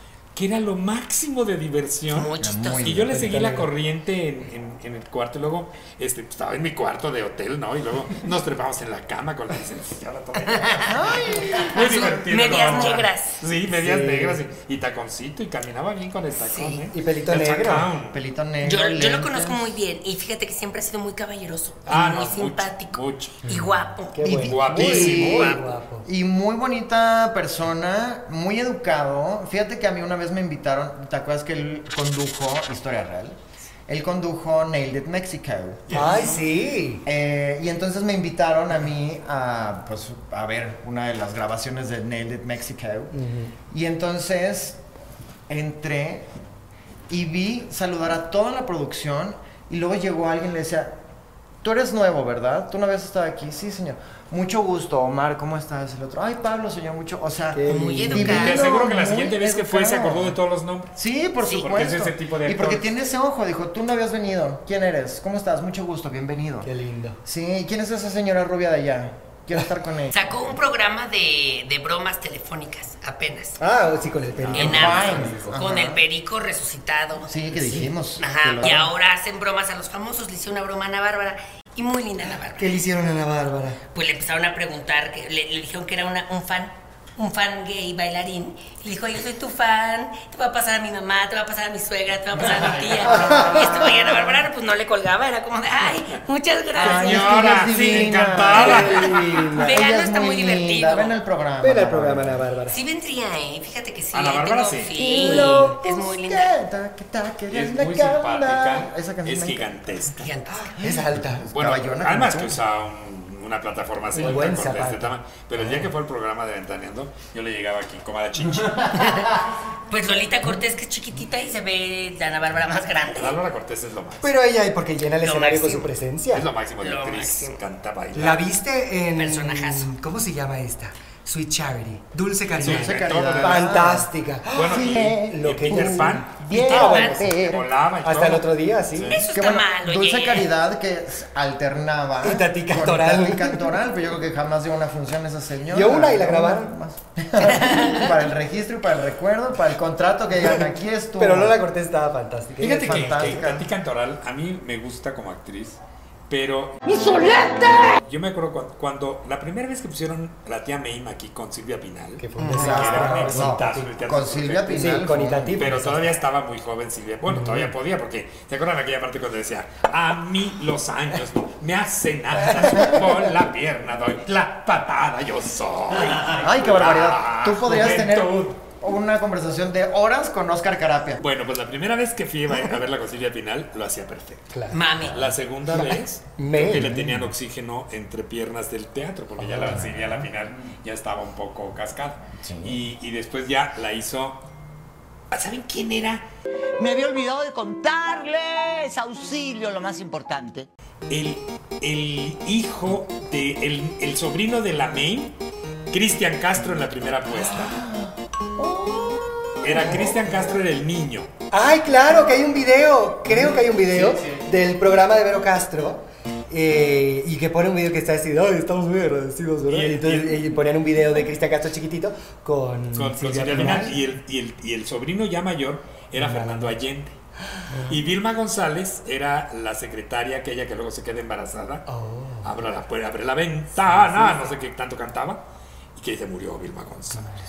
que era lo máximo de diversión. Muy chistoso. Y yo le seguí la corriente en, en- en el cuarto y luego este, pues, estaba en mi cuarto de hotel, ¿no? Y luego nos trepamos en la cama con la licenciada toda. Muy Azul, divertido. medias ¿no? negras. Sí, medias Sí. negras y, y taconcito y caminaba bien con el tacón. Sí. ¿eh? Y pelito El negro. tacón. Pelito negro. Yo, yo lo lentes. conozco muy bien y fíjate que siempre ha sido muy caballeroso, y Ah, muy no, mucho, simpático mucho. y guapo. Qué Y- bueno. Guapísimo. y- Muy guapo. Y muy bonita persona, muy educado. Fíjate que a mí una vez me invitaron, ¿te acuerdas que él condujo Historia Real? Él condujo Nailed It Mexico. Ay, sí. Eh, y entonces me invitaron a mí a, pues, a ver una de las grabaciones de Nailed It Mexico. Y entonces entré y vi saludar a toda la producción y luego llegó alguien y le decía, tú eres nuevo, ¿verdad? Tú una vez estabas aquí, sí, señor. Mucho gusto, Omar, ¿cómo estás? El otro, ay, Pablo, señor, mucho, o sea, Qué Muy lindo. educado. Te aseguro que la muy siguiente vez que fue se educado. acordó de todos los nombres. Sí, por Sí, supuesto. porque es ese tipo de y porque actor. tiene ese ojo, dijo, tú no habías venido. ¿Quién eres? ¿Cómo estás? Mucho gusto, bienvenido. Qué lindo. Sí, ¿y quién es esa señora rubia de allá? Quiero estar con ella. Sacó un programa de, de bromas telefónicas apenas. Ah, sí, con el pelo. En Amazon, Ajá. con el perico resucitado. Sí, que dijimos. que Ajá, lo- y ahora hacen bromas a los famosos. Le hice una broma a Ana Bárbara y muy linda Ana Bárbara. ¿Qué le hicieron a Ana Bárbara? Pues le empezaron a preguntar, que le, le dijeron que era una- un fan, un fan gay bailarín. Y le dijo, yo soy tu fan, te va a pasar a mi mamá, te va a pasar a mi suegra, te va a pasar a mi tía. Y esto, y Ana Bárbara pues no le colgaba, era como de, ay, muchas gracias. Ay, es que Señora, ella es sí, divina. encantada. Qué linda. Vean, Ella es está muy linda. divertido. Ven el programa. Ven al Ana programa, Ana Bárbara. Bárbara. Sí vendría, eh, fíjate que sí. Ana eh, Bárbara, tengo sí. fe. Lo Es muy busqué, linda. taca, taca, Y es la muy cama. simpática. Esa canción es me encanta. gigantesca. Gigantesca. Es alta. Bueno, Caballona, además que como tú. usaba un- una plataforma así Muy tan buen corta de este zapato. tamaño. Pero el día que fue el programa de Ventaneando, yo le llegaba aquí como a la chincha. Pues Lolita Cortés, que es chiquitita y se ve la Ana Bárbara más grande. Bárbara Cortés es lo máximo. Pero ella, ¿y porque llena el Lo escenario con máximo. su presencia? Es lo máximo de Lo actriz. máximo. Canta, baila. La viste en. Personajazo. ¿Cómo se llama esta? Sweet Charity. Dulce Cariño. Dulce Ah. Caridad. Fantástica. Bueno, y- Fue y lo que Peter yo Pan. pudiera Peter Pan, bueno, se sí. volaba y Hasta todo. el otro día, sí. Sí. Eso Qué está bueno, mal, oye. Dulce Caridad que s- alternaba. Y Tati con Cantoral. Tati Cantoral, pero yo creo que jamás dio una función esa señora. Dio una y la grabaron. Más. para el registro y para el recuerdo, para el contrato que digan aquí es tu. Pero Lola Cortés estaba fantástica. Ella Fíjate es que, que fantástica. Tati Cantoral a mí me gusta como actriz, pero... Yo me acuerdo cuan- cuando, la primera vez que pusieron la tía Meima aquí con Silvia Pinal, Que fue un que era un desastre. no, exitazo en el teatro con Silvia perfecto. Sí, Pinal. con fue- Itatí. Pero todavía estaba muy joven Silvia. Bueno, todavía podía, porque ¿te acuerdan aquella parte cuando decía a mí los años me hacen nada con la pierna doy la patada yo soy? Ay, qué barbaridad. Tú podrías tener Juventud. una conversación de horas con Oscar Carapia. Bueno, pues la primera vez que fui a a verla con Silvia Pinal lo hacía perfecto. Claro. Mami. La segunda vez me- creo que le tenían oxígeno entre piernas del teatro, porque ya la Silvia a la final ya estaba un poco cascada. Y, y después ya la hizo. ¿Saben quién era? Me había olvidado de contarles. Auxilio, lo más importante. El, el hijo de. El, el sobrino de la May, Cristian Castro en la primera apuesta. Era Cristian Castro, era el niño. Ay, claro, que hay un video. Creo que hay un video del programa de Vero Castro. eh, y que pone un video que está así, ay, estamos muy agradecidos, ¿verdad? Y Y, el- entonces y el- eh, ponían un video de Cristian Castro chiquitito con, con, con Silvia Pinal, y el, y, el, y el sobrino ya mayor Ah. era Fernando Allende. Y Vilma González era la secretaria, aquella que luego se queda embarazada. Oh. Abre la puerta, abre la ventana, no sé qué tanto cantaba. Y que se murió Vilma González.